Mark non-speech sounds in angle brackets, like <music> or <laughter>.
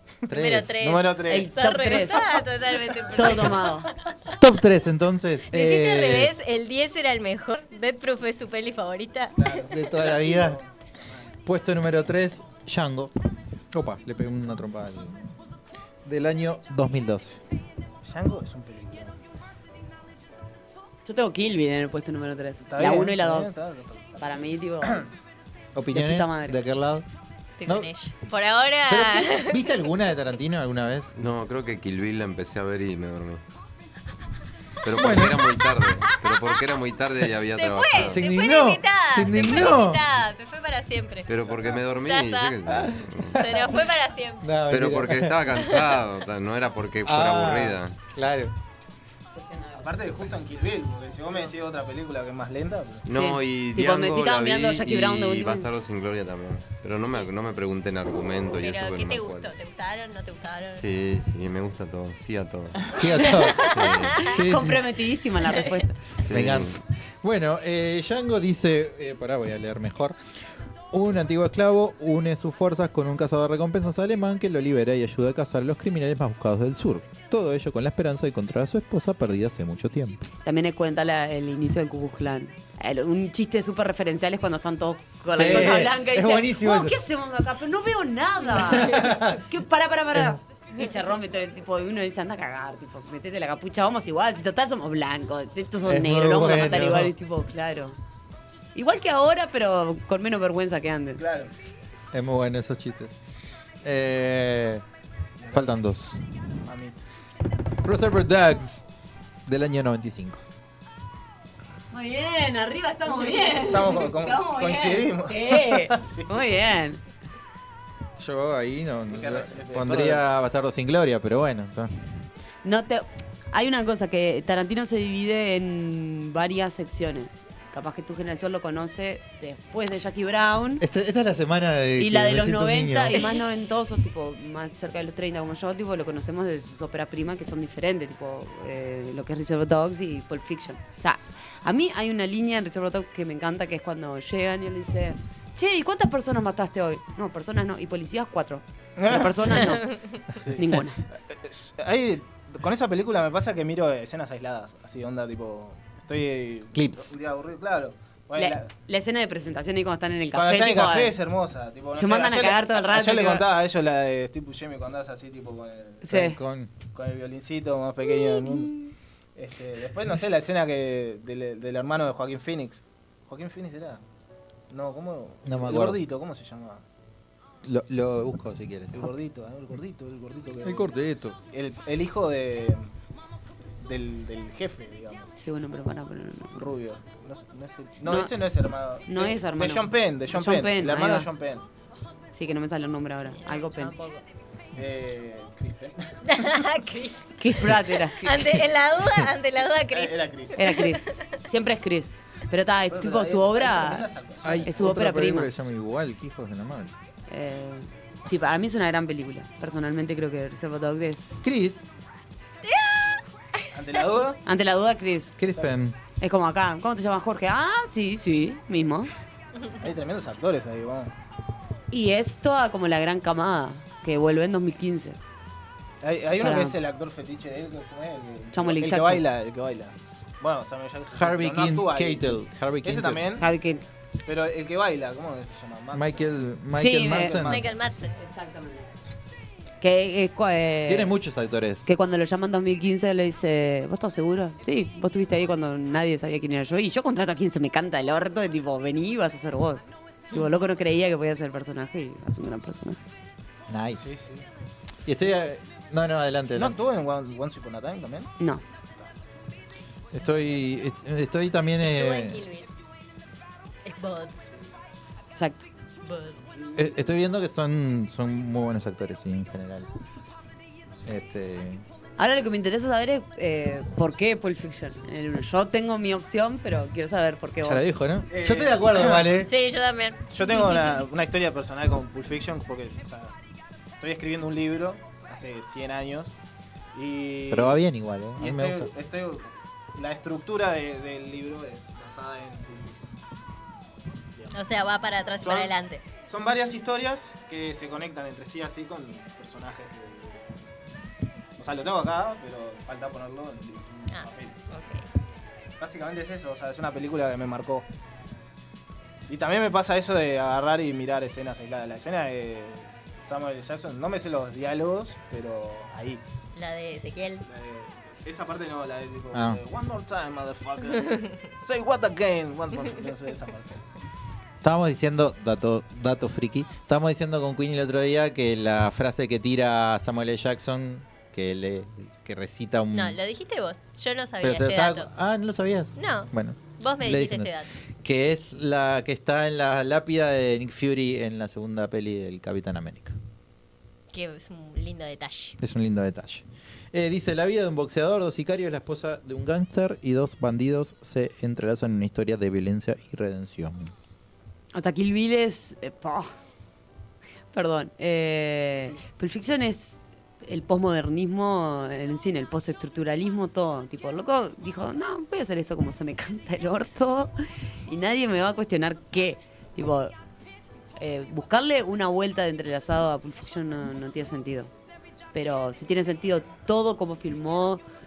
Tres. Número 3. Número tres. El Está top re- tres. está totalmente <laughs> Todo perfecto. tomado. Top 3, entonces. Hiciste al eh, revés, el 10 era el mejor. Dead Proof es tu peli favorita. De toda la vida. Puesto número 3, Django. Opa, le pegué una trompa al- Del año 2012. Django es un película. Yo tengo Kill Bill en el puesto número 3. Está La bien, 1 y la está bien, 2. está bien, está bien. Para mí, tipo. De ¿Opiniones puta de, madre. aquel lado? Estoy <laughs> No. con ella. Por ahora. ¿Pero qué? ¿Viste alguna de Tarantino alguna vez? No, creo que Kill Bill la empecé a ver y me dormí. Pero porque era muy tarde. Pero porque era muy tarde y había Se trabajado. fue, se fue la indignó, mitad. se Se fue, la indignó. mitad, se fue para siempre. Pero porque me dormí, Ya yo está. qué sé. Se nos fue para siempre. No, Pero Ah, mentira. porque estaba cansado, ta- no era porque fuera Ah, aburrida. Claro. Aparte de justo en Kill Bill, porque si vos me decís otra película que es más lenta. pues- No, Sí. y Tipo, me Django citaba la vi mirando Jackie Brown de y última. Bastardo sin Gloria también. Pero no me, no me pregunten argumentos y eso Pero, que ¿qué no me te acuerdo. gustó? ¿Te gustaron? ¿No te gustaron? Sí, sí, me gusta todo. Sí a todo. <laughs> Sí, a todo. Sí, sí. Comprometidísima la respuesta. <laughs> Sí. Venganza. Bueno, eh, Django dice, eh, pará, voy a leer mejor. Un antiguo esclavo une sus fuerzas con un cazador de recompensas alemán que lo libera y ayuda a cazar a los criminales más buscados del sur. Todo ello con la esperanza de encontrar a su esposa perdida hace mucho tiempo. También le cuenta la- el inicio del Ku Klux Klan. El- un chiste súper referencial es cuando están todos con Sí, la cosa blanca y es dicen, buenísimo "Oh, eso". ¿qué hacemos acá? Pero no veo nada. ¿Qué? Para, para, para. Y se rompe todo, tipo, y uno dice, anda a cagar, tipo, metete la capucha, vamos igual, si total somos blancos, si estos son Es muy negros, lo vamos a matar bueno. igual, y tipo, claro. Igual que ahora, pero con menos vergüenza que antes. Claro. Es muy bueno esos chistes. Eh, faltan dos. Mamita. Reservoir Dogs del año 95. Muy bien, arriba estamos bien. Estamos co- co- Estamos bien. coincidimos. Sí. Muy bien. Yo ahí no, no- Fíjate, pondría Bastardo sin Gloria, pero bueno. está. No te... Hay una cosa que Tarantino se divide en varias secciones. Capaz que tu generación lo conoce después de Jackie Brown. Esta, Este, esta es la semana de Y que la de me los siento un 90 <laughs> niño. y más noventosos, tipo, más cerca de los 30 como yo, tipo, lo conocemos de sus óperas primas que son diferentes, tipo, eh, lo que es Reservoir Dogs y Pulp Fiction. O sea, a mí hay una línea en Reservoir Dogs que me encanta, que es cuando llegan y él dice, che, ¿y cuántas personas mataste hoy? No, personas no, y policías <laughs> cuatro. Pero personas no. Ninguna. Eh, Hay- con esa película me pasa que miro escenas aisladas, así onda tipo. Estoy. eh, Clips. un día aburrido, claro. Bueno, La, la- la escena de presentación ahí cuando están en el café, cuando está en el tipo, café eh, es hermosa. tipo, no se sé, mandan a ayer le- cagar todo el rato. Ayer le tipo, contaba a ellos la de Steve Buscemi cuando hace así, tipo con el, Sí. Con- con el violincito más pequeño del mundo. Este, después, no sé, la escena que del, del hermano de Joaquín Phoenix. ¿Joaquín Phoenix era? No, ¿cómo? No me el acuerdo. gordito, ¿cómo se llamaba? Lo, lo busco si quieres. El gordito, ¿eh? el gordito, el gordito. que- El cortito. El, el hijo de del, del jefe, digamos. Sí, bueno, pero para, pero no. Rubio. No, sé- no es el- no, No, ese no es hermano. no De- es hermano. De John Penn, de John, Penn, El ahí hermano va. de John Penn. Sí, que no me sale el nombre ahora. Algo Penn. <laughs> Eh, Chris Penn. Chris. <laughs> Chris Pratt era. Ante, en la duda, ante la duda, Chris. Era Chris. Era Chris. Siempre es Chris. Pero está, es tipo su obra. Es su otra ópera prima. película que se llama igual, que hijos de la madre. Eh, sí, para mí es una gran película. Personalmente creo que Reserva Dogs es. Chris. ¿Ante la duda? Ante la duda, Chris. Chris Penn. Es como acá. ¿Cómo te llamas Jorge? Ah, sí, sí, mismo. Hay tremendos actores ahí, vamos. Y es toda como la gran camada que vuelve en 2015. Hay, hay uno Para- que es el actor fetiche de él, que ¿cómo es? El, Samuel L. el que Jackson. baila, el que baila. Bueno, Samuel Jackson. Harvey no, no Keitel. actúa ahí. Harvey Ese Keitel. también. Harvey Keitel. Pero el que baila, ¿cómo se llama? Matt. Michael, Michael Madsen. Madsen. Exactamente. Que es cua- eh, Tiene muchos actores. Que cuando lo llaman 2015 le dice, ¿vos estás seguro? Sí, vos estuviste ahí cuando nadie sabía quién era yo. Y yo contrato a quien se me canta el orto, y tipo, vení, vas a ser vos. Tipo, loco no creía que podía ser el personaje y es un gran personaje. Nice. Sí, Y estoy. eh, No, no, adelante. ¿No adelante. actuó en Once, Once Upon a Time también? No. Estoy, est- estoy también. eh, Es Bond. Exacto. eh, estoy viendo que son, son muy buenos actores, sí, en general. Este. Ahora lo que me interesa saber es eh, por qué Pulp Fiction. en el uno. Yo tengo mi opción, pero quiero saber por qué vos. Ya la dijo, ¿no? Eh, Yo estoy de acuerdo, vale. Sí, yo también. Yo tengo una, una historia personal con Pulp Fiction porque o sea, estoy escribiendo un libro hace 100 años y... Pero va bien igual, ¿eh? A y mí me estoy- gusta. estoy- la estructura de- del libro es basada en Pulp Fiction. O sea, va para atrás y Son- para adelante. Son varias historias que se conectan entre sí así con personajes de- O sea, lo tengo acá, pero falta ponerlo en un Ah, papel. Básicamente es eso, o sea, es una película que me marcó. Y también me pasa eso de agarrar y mirar escenas aisladas. La escena de Samuel Jackson, no me sé los diálogos, pero ahí. La de Ezequiel. Esa parte no, la de tipo, Ah. eh, one more time, motherfucker. <laughs> Say what again, one more time. No sé, esa parte. Estábamos diciendo, dato, dato friki, estábamos diciendo con Queen el otro día que la frase que tira Samuel L. Jackson, que le que recita un... No, lo dijiste vos. Yo no sabía pero te este estaba- dato. Ah, ¿no lo sabías? No. Bueno. Vos me le dijiste dije- este dato. Que es la que está en la lápida de Nick Fury en la segunda peli del Capitán América. Que es un lindo detalle. Es un lindo detalle. Eh, dice, la vida de un boxeador, dos sicarios, la esposa de un gángster y dos bandidos se entrelazan en una historia de violencia y redención. O sea, Kill Bill es. eh, pa. Perdón. Eh, Pulp Fiction es el posmodernismo en el cine, el postestructuralismo, todo. Tipo, el loco dijo, no, voy a hacer esto como se me canta el orto y nadie me va a cuestionar qué. Tipo, eh, buscarle una vuelta de entrelazado a Pulp Fiction no, no tiene sentido. Pero sí tiene sentido todo como filmó,